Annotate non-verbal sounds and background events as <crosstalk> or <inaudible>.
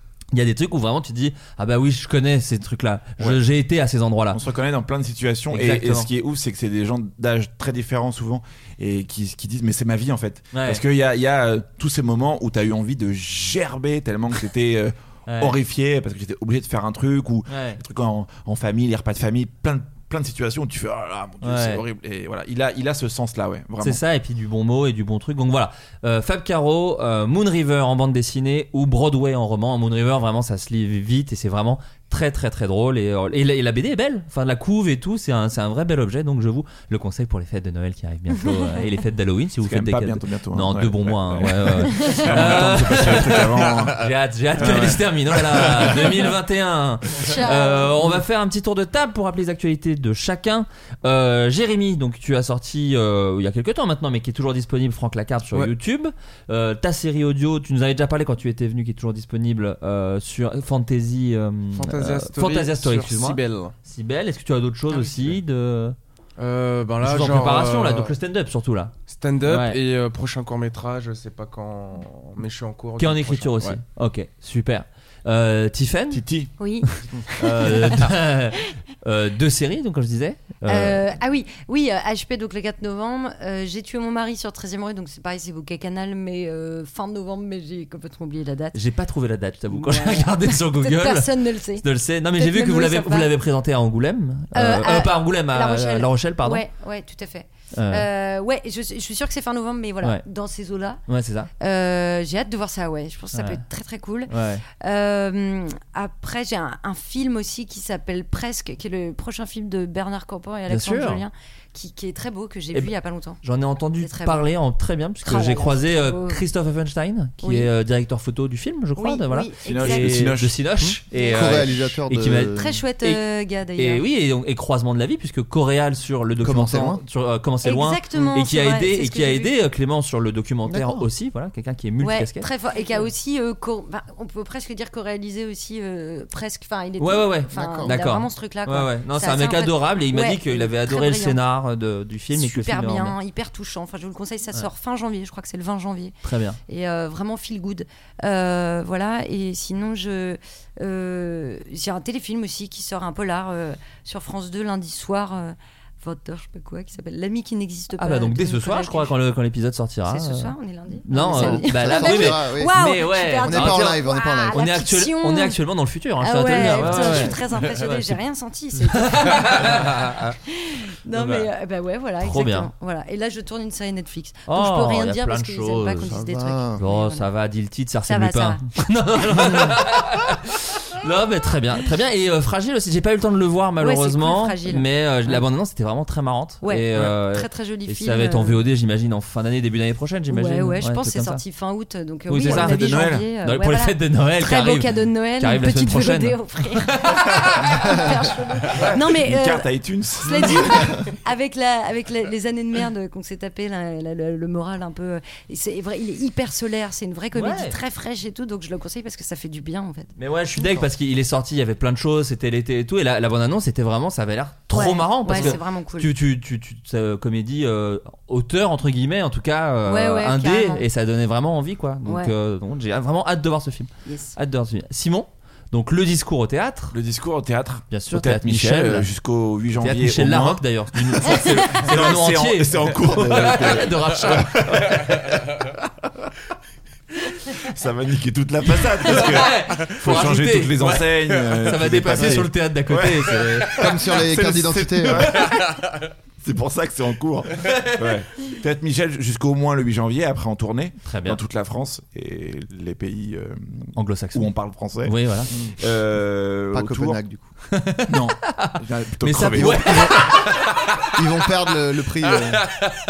Il y a des trucs où vraiment tu te dis ah bah oui je connais ces trucs là. J'ai été à ces endroits là. On se reconnaît dans plein de situations. Et, Exactement. et ce qui est ouf, c'est que c'est des gens d'âge très différents souvent et qui, qui disent Mais c'est ma vie en fait. Ouais. Parce qu'il y a, il y a, euh, tous ces moments où t'as eu envie de gerber tellement que t'étais euh, <laughs> Ouais. horrifié parce que j'étais obligé de faire un truc ou Ouais. des trucs en, en famille, les repas de famille, plein de, plein de situations où tu fais Oh là là, mon Dieu, Ouais. c'est horrible. Et voilà, il a, il a ce sens-là, ouais, vraiment. C'est ça, et puis du bon mot et du bon truc. Donc voilà, Euh, Fab Caro, euh, Moon River en bande dessinée ou Broadway en roman. Moon River, vraiment, ça se lit vite et c'est vraiment très très très drôle et, euh, et la, et la BD est belle, enfin la couve et tout, c'est un, c'est un vrai bel objet donc je vous le conseille pour les fêtes de Noël qui arrivent <laughs> bientôt euh, et les fêtes d'Halloween si vous quand faites même des pas cadeaux. bientôt, bientôt, hein. Non, Ouais, deux bons ouais, mois. hein, ouais. ouais, ouais. Euh, <laughs> On attend de se passer le truc avant. hein. <laughs> J'ai hâte, j'ai hâte que Ouais, l'année ouais. se termine. Oh là là, <laughs> 2021. Ciao. Euh, on va faire un petit tour de table pour rappeler les actualités de chacun. Euh, Jérémy, donc tu as sorti euh, il y a quelques temps maintenant, mais qui est toujours disponible, Franck Lacarde sur Ouais. YouTube. Euh, ta série audio, tu nous en avais déjà parlé quand tu étais venu, qui est toujours disponible euh, sur Fantasy. euh, Fantasia euh, Story Fantasia Story, sur excuse-moi. Cybèle. Cybèle, est-ce que tu as d'autres choses aussi de... Euh, ben là, Des choses en genre, préparation là, euh, donc le stand-up surtout là. Stand-up Ouais. et euh, prochain court métrage, je sais pas quand, mais je suis en cours. Qui est en du écriture aussi. prochain. Ouais. Ok, super. Euh, Tiffen Titi. Oui. Euh, <laughs> euh, deux séries, donc comme je disais. Euh, Euh, ah oui, oui, euh, HP, donc le 4 novembre. euh, j'ai tué mon mari sur 13e rue, donc c'est pareil, c'est Bouquet Canal, mais euh, fin novembre, mais j'ai complètement oublié la date. J'ai pas trouvé la date, je t'avoue. Quand Ouais. j'ai regardé sur Peut-être Google. personne ne le sait. Je ne le sais. Non, mais Peut-être j'ai vu même que vous eux, ils l'avez savent vous pas. l'avez présenté à Angoulême. Euh, Euh, euh, à- pas à Angoulême, à La Rochelle. La Rochelle, pardon. Ouais, ouais, tout à fait. Euh. Euh, ouais, je, suis- je suis sûre que c'est fin novembre, mais voilà, Ouais. dans ces eaux-là. Ouais, c'est ça. Euh, j'ai hâte de voir ça, ouais. Je pense que ça peut Ouais. être très très cool. Ouais. Euh, après, j'ai un, un film aussi qui s'appelle Presque, qui est le prochain film de Bernard Campan et Alexandre sûr. Jolien, qui, qui est très beau, que j'ai Eh vu ben, il y a pas longtemps. J'en ai entendu C'est très parler en très bien, puisque Ah là j'ai là, croisé c'est euh, beau. Christophe Effenstein, qui Oui. est euh, directeur photo du film, je crois. Oui, de- voilà. oui, Cinoche. exact. Et- De Cinoche. de Cinoche. Mmh. Et, euh, Co-réalisateur et qui de- m'a- Très chouette et- euh, gars d'ailleurs. Et oui, et, donc- et croisement de la vie, puisque Coréal sur le Commencez documentaire, loin. sur euh, Comment c'est loin, Exactement, et qui c'est a vrai, aidé, c'est ce et que qui a j'ai vu. aidé euh, Clément sur le documentaire D'accord. aussi, voilà, quelqu'un qui est Ouais, multicasquette. très fort. Et qui a aussi, euh, co- bah, on peut presque dire co-réalisé aussi, euh, presque. Enfin, il est. Ouais, ouais, ouais. enfin, D'accord. Il a D'accord. vraiment ce truc-là. quoi. Ouais, ouais. Non, c'est un assez mec incroyable. adorable et il m'a Ouais, dit qu'il avait très adoré le brillant. scénar euh, de- du film et que le Super film est vraiment bien, hyper touchant. Enfin, je vous le conseille, ça Ouais. sort fin janvier, je crois que c'est le 20 janvier. Très bien. Et euh, vraiment feel good. Euh, voilà, et sinon, je euh, j'ai un téléfilm aussi qui sort un polar euh, sur France 2 lundi soir, euh, 20h, je sais pas quoi, qui s'appelle L'ami qui n'existe pas. Ah bah donc de dès ce Nicolas soir, je crois, quand le- quand l'épisode sortira. C'est ce euh, soir, on est lundi Non, On est euh, samedi. <laughs> bah là, Ah, oui, mais, oui. Waouh, mais ouais, super, On est pas en tiens, live, on est pas en live. Ah, on la est, actuel- fiction. on est actuellement dans le futur, hein, Ah je tiens à te ouais, le dire. ouais, putain, ouais, je ouais. suis très impressionnée, <laughs> Ouais, j'ai c'est- rien senti. c'est- <laughs> non mais Bah. euh, bah ouais voilà, Ah, Trop bien. exactement. Voilà. Et là je tourne une série Netflix. Donc Oh, je peux il y rien a dire plein parce de qu'ils aiment pas qu'on choses. dise des Ça trucs. va. Oh, ça va, dit le titre, ça Ça ressemble va, Lupin. <laughs> Non, non, non. Non, mais très bien, très bien. Et euh, Fragile aussi, j'ai pas eu le temps de le voir c'est cool, malheureusement. Fragile. mais euh, la bande-annonce était vraiment très marrante. Ouais, et, euh, très très joli et film. ça va être en euh, VOD, j'imagine, en fin d'année, début d'année prochaine, j'imagine. Ouais, ouais, je un pense que truc c'est comme ça. sorti fin août, donc euh, Oui, oui, c'est à ça. mon avis, Fête de Noël. janvier, euh, Dans- ouais, pour les voilà. fêtes de Noël qui Très beau arrivent. cadeau de Noël, Qui arrive une la semaine petite prochaine. VOD à offrir. <laughs> Hyper chelou. Non mais Une euh, carte iTunes. Cela dit, avec, la, avec la- les années de merde qu'on s'est tapé, la- la- la- le moral un peu. euh, et C'est vrai, il est hyper solaire, c'est une vraie comédie Ouais. très fraîche et tout, donc je le conseille parce que ça fait du bien en fait. Mais ouais, je suis deg parce qu'il est sorti, il y avait plein de choses, c'était l'été et tout, et la, la bande-annonce était vraiment, ça avait l'air trop Ouais, marrant parce ouais, que c'est vraiment cool. tu, tu, tu, tu- ça, comédie euh, auteur entre guillemets, en tout cas euh, Ouais, ouais, indé, carrément. et ça donnait vraiment envie quoi. Donc, Ouais. euh, donc j'ai vraiment hâte de voir ce film. Yes. Hâte de voir ce film. Simon, donc le discours au théâtre, Le discours au théâtre. bien sûr, au théâtre Michel, euh, jusqu'au 8 Théâtre janvier. Michel au moins. Larocque <laughs> d'ailleurs, c'est une- c'est- c'est C'est le nom en- entier C'est <laughs> en cours. de, de rachat. <laughs> Ça va niquer toute la façade. Parce que Ouais, faut changer rajouter. toutes les Ouais. enseignes. euh, Ça tous va les dépasser papiers. sur le théâtre d'à côté. Ouais. c'est- Comme sur les <laughs> C'est cartes le- d'identité. c'est- euh, <laughs> C'est pour ça que c'est <laughs> en cours. Ouais. Peut-être Michel jusqu'au moins le 8 janvier, après en tournée Très bien. dans toute la France et les pays euh, Anglo-saxon. où on parle français. Oui, voilà. Euh, Pas autour. Copenhague du coup. <laughs> <laughs> Non. Plutôt Mais ça, crevé. ouais. Ils vont perdre le, le prix. euh, <laughs>